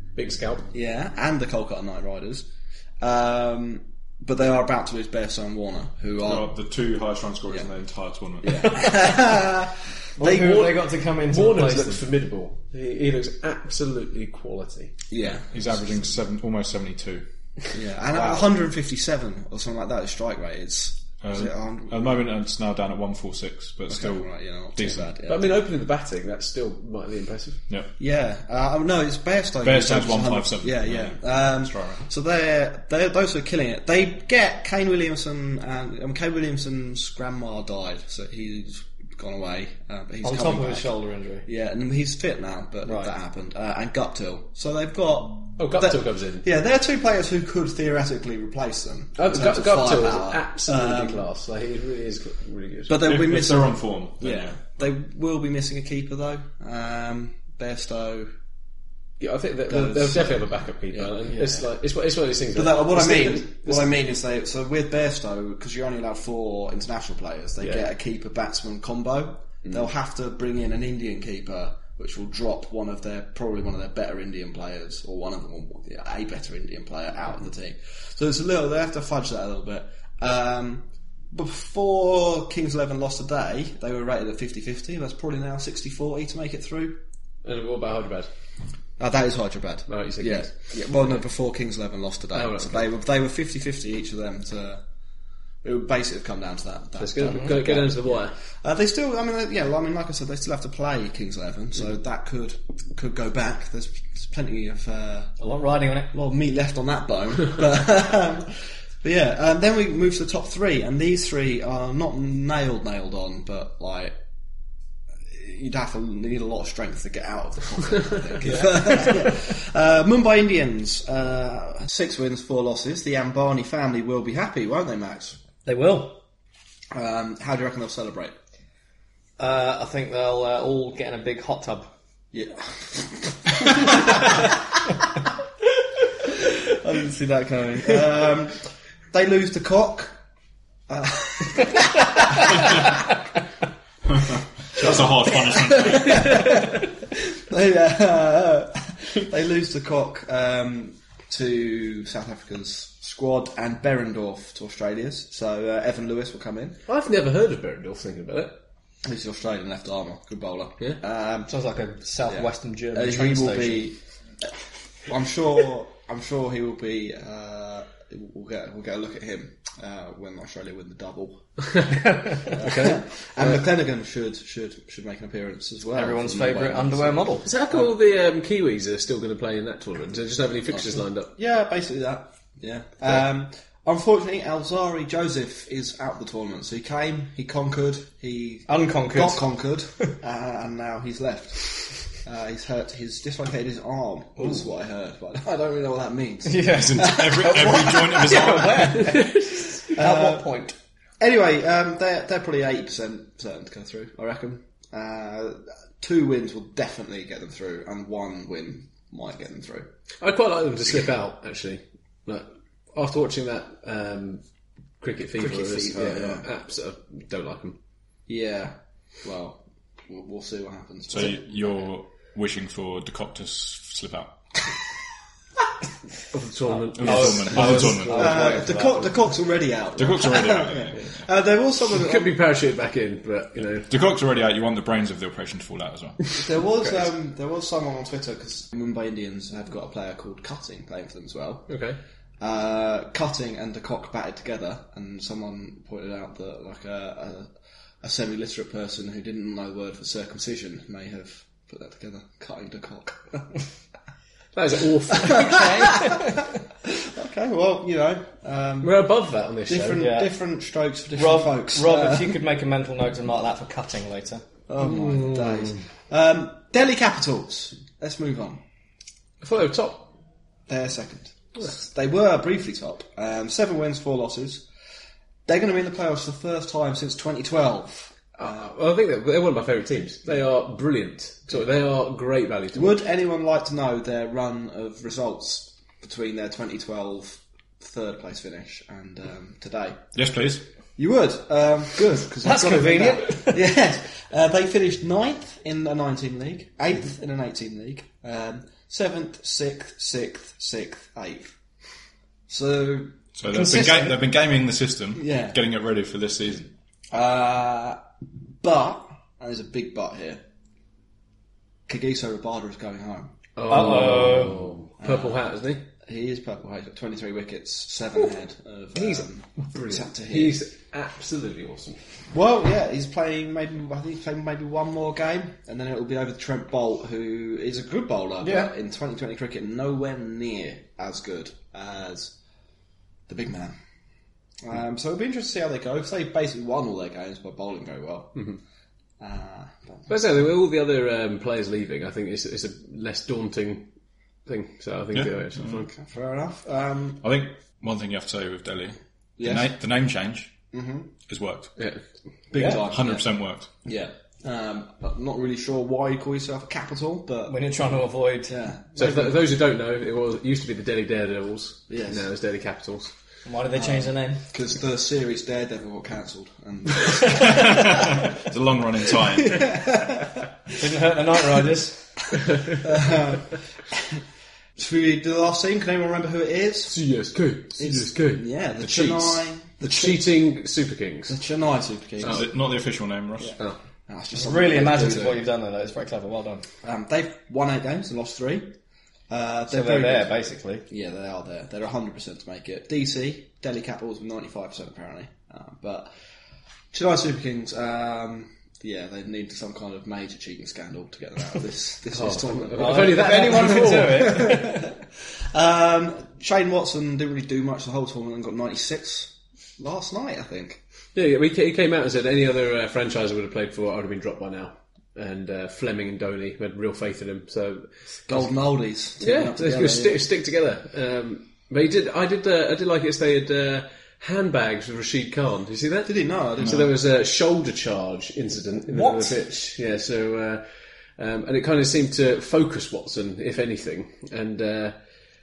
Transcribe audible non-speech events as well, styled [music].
Big scalp. yeah, and the Kolkata Knight Riders. Um, but they are about to lose Bairstow and Warner, who Well, are the two highest run scorers in the entire tournament. They, Who have Warner- they got to come in to Warner replace them? looks formidable. He, he looks absolutely quality. yeah, He's averaging seven, almost 72. yeah, and at 157 or something like that is strike rate. It's is Um, it 100? at the moment, it's now down at 146, but still. right, you know, not too decent. bad. Yeah. But I mean, opening the batting, that's still mightily impressive. Yep. Yeah, uh, no, it's Bearstow. Bairstow's It's 157. Yeah, Yeah, yeah. yeah. Um, That's right, right. So they're, they're those who are killing it. They get Kane Williamson and um, Kane Williamson's grandma died, so he's gone away. Uh, but Oh, he's on coming top of back. his shoulder injury. Yeah, and he's fit now, but Right. that happened. Uh, and Guptill. So they've got. Oh, Guptill they're- comes in. Yeah, they're two players who could theoretically replace them. Oh, in Gu- terms of Guptill is firepower. absolutely Um, class. Like, he really is g- really good. But they'll If, be if missing. they're on form, then yeah, they will be missing a keeper though. Um, Bairstow. yeah, I think that they'll, they'll Does- definitely have a backup keeper. Yeah. and It's like it's, one- it's one of these things. But that, what I it's the- mean, it's- what I mean is they so with Bairstow because you're only allowed four international players, they Yeah. Mm. get a keeper batsman combo. They'll have to bring in an Indian keeper, which will drop one of their probably one of their better Indian players or one of them, yeah, a better Indian player out of the team. So it's a little they have to fudge that a little bit. Um, before Kings Eleven lost today, they were rated at 50-50. That's probably now 60-40 to make it through. And what about Hyderabad? Oh, that is Hyderabad. Oh, you said yeah. Kings. yeah. Well, no, before Kings Eleven lost today, Oh, right, so okay. they were they were 50-50 each of them. To it would basically have come down to that. that Let's go, that- go, go down to the wire. Uh, they still, I mean, they- yeah. Well, I mean, like I said, they still have to play Kings Eleven, so Mm-hmm. that could could go back. There's, there's plenty of uh, A lot riding on it. a lot of meat left on that bone. [laughs] but, um, but yeah, um, then we move to the top three, and these three are not nailed nailed on, but like. You'd have to need a lot of strength to get out of the conference, I [laughs] think. [laughs] Uh, Mumbai Indians, uh, six wins, four losses. The Ambani family will be happy, won't they, Max? They will. Um, how do you reckon they'll celebrate? Uh, I think they'll uh, all get in a big hot tub. Yeah. [laughs] I didn't see that coming. Um, they lose to [laughs] Cock. That's a harsh punishment. [laughs] They, uh, [laughs] they lose to Cock um, to South Africa's squad and Berendorf to Australia's. So uh, Evan Lewis will come in. I've never heard of Berendorf thinking about it. He's the Australian left armour, good bowler. Yeah. Um, Sounds like a yeah. southwestern German Uh, train he will station. be. [laughs] I'm sure. I'm sure he will be. Uh, we'll get we'll get a look at him uh, when Australia win the [laughs] double. okay. And McLennigan should should should make an appearance as well. Uh, Everyone's From Mumbai favourite Indians. underwear model. So how come all the um, Kiwis are still going to play in that tournament? They just have any fixtures lined up? Yeah, basically that. Yeah. Um, unfortunately, Alzari Joseph is out of the tournament. So he came, he conquered, Oh. he Unconquered. got [laughs] conquered, uh, and now he's left. Uh, he's hurt. He's dislocated his arm. That's what I heard, but [laughs] I don't really know [laughs] [laughs] what that means. every, every joint of his [laughs] arm. Uh, At what point? Anyway, um, they're they're probably eighty percent certain to go through. I reckon. Uh, two wins will definitely get them through, and one win might get them through. I quite like them to slip out actually. Like after watching that um, cricket fever, Cricket this- Fever, yeah, yeah. yeah. Abs- uh, don't like them. Yeah. Well, we'll, we'll see what happens. So you're wishing for Decoctus [laughs] slip out. Of the tournament, Of the tournament. Of the tournament. uh, the, cock, the cock's already out. Decoctus already [laughs] out. yeah. Uh, there was someone. could be parachuted back in, but you know, Decoctus already out. You want the brains of the operation to fall out as well. There was um, there was someone on Twitter because Mumbai Indians have got a player called Cutting playing for them as well. okay. Uh, Cutting and the cock batted together, and someone pointed out that like a, a, a semi-literate person who didn't know the word for circumcision may have put that together. Cutting the cock. [laughs] That is [laughs] awful. okay, well you know um, We're above that on this different show. Yeah. different strokes for different Rob, folks. Rob, Uh, if you could make a mental note and mark that for cutting later. oh my days. Um, Delhi Capitals. Let's move on. I thought they were top. They're second. They were briefly top. Um, seven wins, four losses. They're going to be in the playoffs for the first time since 2012. Uh, well, I think they're, they're one of my favourite teams. They are brilliant. So they are great value to Would anyone like to know their run of results between their 2012 third place finish and um, today? Yes, please. You would. Um, good. Cause That's I've got it written convenient. down. [laughs] yes. Uh, they finished ninth in a 19 league, eighth in an 18 league, um, seventh, sixth, sixth, sixth, eighth. So So they've been, ga- they've been gaming the system, Yeah. getting it ready for this season. Uh, but, and there's a big but here, Kagiso Rabada is going home. Oh, purple hat, isn't He is purple haze, got 23 wickets, 7 head of. He's um, he? Brilliant. He's absolutely awesome. well, yeah, he's playing maybe, I think he's playing maybe one more game, and then it'll be over to Trent Bolt, who is a good bowler, Yeah. but in 2020 cricket, nowhere near as good as the big man. Um, so it'll be interesting to see how they go, because they basically won all their games by bowling very well. Uh, but But as I say, with all the other um, players leaving, I think it's, it's a less daunting thing. So I think Yeah. yeah. it's fun. fair enough. Um, I think one thing you have to say with Delhi, Yes. the, na- the name change has worked. Yeah. Big time. 100% worked. Yeah. Um, but not really sure why you call yourself a capital, but When you're trying to avoid yeah. So for those who don't know, it was it used to be the Delhi Daredevils. Yes. Now it's Delhi Capitals. Why did they change the [laughs] name? Because the series Daredevil got cancelled, and It's a long running tie. Didn't hurt the Night Riders. should we do the last team? Can anyone remember who it is? CSK. CSK. Yeah, the, Chiefs. Chennai, The cheating Super Kings. the Chennai Super Kings. Is it not the official name, Ross? Oh. That's just It's something [laughs] really they do imaginative do. what you've done there. though. It's very clever. Well done. Um, they've won eight games and lost three. Uh, they're So they're very there, good. basically. [laughs] Yeah, they are there. They're 100% to make it. DC, Delhi Capitals, 95% apparently. Uh, but Chennai Super Kings, um, yeah, they need some kind of major cheating scandal to get them out of [laughs] this, this, Um, this tournament. Oh, If only that if anyone happened can do before. it. Um, Shane Watson didn't really do much the whole tournament and got 96 last night, I think. Yeah, yeah, we ca- he came out and said any other uh, franchise I would have played for, I would have been dropped by now. And uh, Fleming and Donny had real faith in him. So Golden oldies. teaming yeah, up let's together, go stick, stick together. Um, but he did. I did. Uh, I did like it. as They had uh, handbags with Rashid Khan. Did you see that? Did he? No, I didn't. So there was a shoulder charge incident in the middle of the pitch. Yeah. So uh, um, and it kind of seemed to focus Watson, if anything, and. Uh,